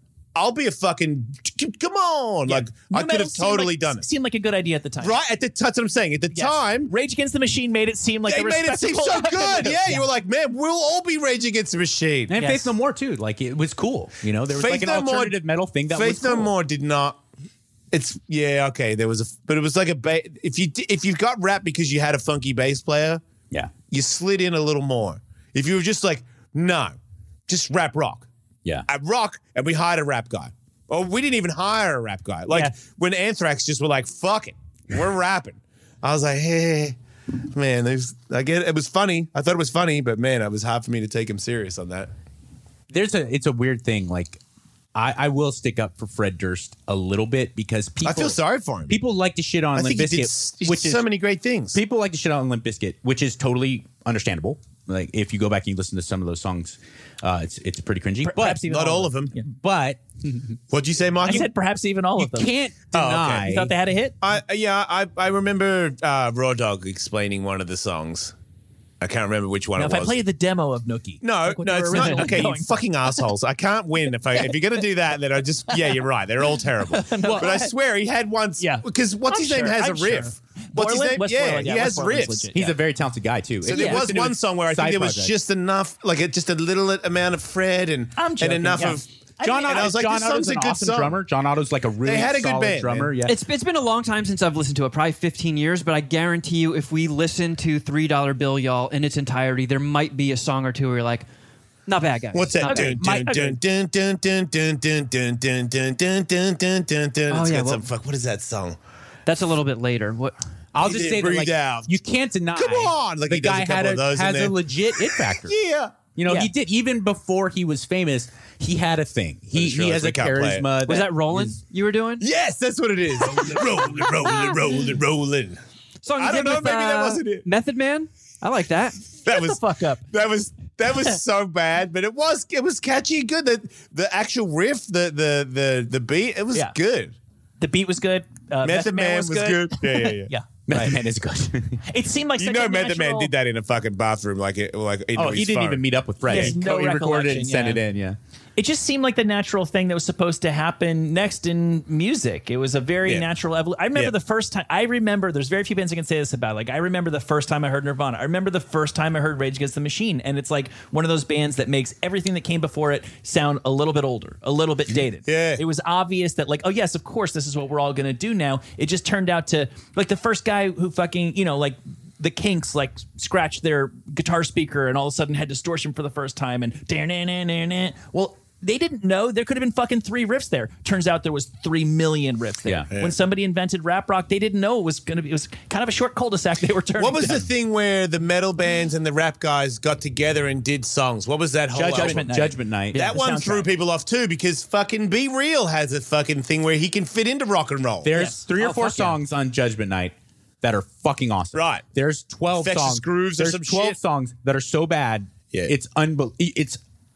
I'll be a fucking come on. Like New I could metal have seemed totally like- done it. Seemed like a good idea at the time. Right at the that's what I'm saying. At the Yes. time, Rage Against the Machine made it seem like they a made it seem respectable so good. Yeah, Yeah. you were like, man, we'll all be Rage Against the Machine. And Yes. Faith No More too. Like it was cool. You know, there was Faith like an No More- alternative metal thing that Faith was No cool. More did not. It's yeah okay. There was a but it was like a ba- if you di- if you got rap because you had a funky bass player, Yeah, you slid in a little more. If you were just like no, just rap rock, yeah. at rock, and we hired a rap guy. Or we didn't even hire a rap guy. Like Yeah. when Anthrax just were like, "Fuck it, we're rapping." I was like, "Hey, man, there's." I get it was funny. I thought it was funny, but man, it was hard for me to take him serious on that. There's a. It's a weird thing. Like I, I will stick up for Fred Durst a little bit because people. I feel sorry for him. People like to shit on I Limp think he did, s- Bizkit, he did which is so many great things. people like to shit on Limp Bizkit, which is totally understandable. Like if you go back and you listen to some of those songs, uh, it's it's pretty cringy. but perhaps even Not all of them. but What'd you say, I Mikey? said perhaps even all you of them. can't Oh, okay. deny. You thought they had a hit? I uh, yeah, I I remember uh, Raw Dog explaining one of the songs. I can't remember which one it Now, if was. I play the demo of Nookie, no, like what no, they it's were not originally okay. You going for. fucking assholes! I can't win if I if you're gonna do that. Then I just yeah, you're right. They're all terrible. but I swear he had one. Yeah. because what's I'm his name sure, has I'm a riff. sure. What's his Borland? name? West yeah, Borland, yeah, he has West Borland's riffs. legit. He's Yeah. a very talented guy too. So If there you was listen to one his song where I side think there was projects. just enough, like a, just a little amount of Fred and I'm joking, and enough yeah. of I John, mean, and Otto, I was like, John this Otto's song's a an good awesome song. drummer. John Otto's like a really had a good solid band, drummer. man. Yeah, It's it's been a long time since I've listened to it, probably 15 years, but I guarantee you, if we listen to Three Dollar Bill, y'all, in its entirety, there might be a song or two where you're like, Not bad guys. What's that? Not Dun, bad. dun, dun, dun, dun, dun, dun, dun, dun, dun, dun, dun, dun, dun, dun, dun. Oh, It's yeah, got well- some fuck. What is that song? That's a little bit later. What? I'll He just didn't say that breathe like, out. you can't deny. Come on, like the he does guy a couple had of a those in has there. a legit it factor. Yeah. You know, Yeah. he did even before he was famous. He had a thing. He Pretty sure he that's has a Rick Outplay. uh, charisma. Was that Roland is- you were doing? Yes, that's what it is. rolling, rolling, rolling, rolling. Song I you don't did know, with, maybe that uh, wasn't it. Method Man. I like that. That Shut was- the fuck up. That was that was so bad, but it was it was catchy and good. The the actual riff, the the the the beat, it was Yeah. good. The beat was good. Uh, Method Man was good. Yeah, yeah, yeah. Yeah. Method Man is good. It seemed like You such know, a Method Man natural- did that in a fucking bathroom, like it, like you know, oh, he his didn't phone. even meet up with Fred. There's He no co- he recorded it recollection, and sent yeah. it in. Yeah. It just seemed like the natural thing that was supposed to happen next in music. It was a very Yeah. natural evolution. I remember Yeah. the first time. I remember there's very few bands I can say this about. Like I remember the first time I heard Nirvana. I remember the first time I heard Rage Against the Machine, and it's like one of those bands that makes everything that came before it sound a little bit older, a little bit dated. Yeah. It was obvious that like, oh yes, of course, this is what we're all gonna do now. It just turned out to like the first guy who fucking you know like the Kinks like scratched their guitar speaker and all of a sudden had distortion for the first time and da-na-na-na-na. well they didn't know there could have been fucking three riffs there. Turns out there was three million riffs there. Yeah. When somebody invented rap rock, they didn't know it was gonna be. It was kind of a short cul-de-sac they were turning. What was down. the thing where the metal bands and the rap guys got together and did songs? What was that whole Judgment album? Night. Oh, Judgment Night. Yeah. That the one soundtrack. threw people off too because fucking Be Real has a fucking thing where he can fit into rock and roll. There's Yes. three or Oh, four fuck yeah. songs on Judgment Night that are fucking awesome. Right. There's 12 Infectious songs. Grooves or There's some 12 shit. songs that are so bad. Yeah. It's unbel- it's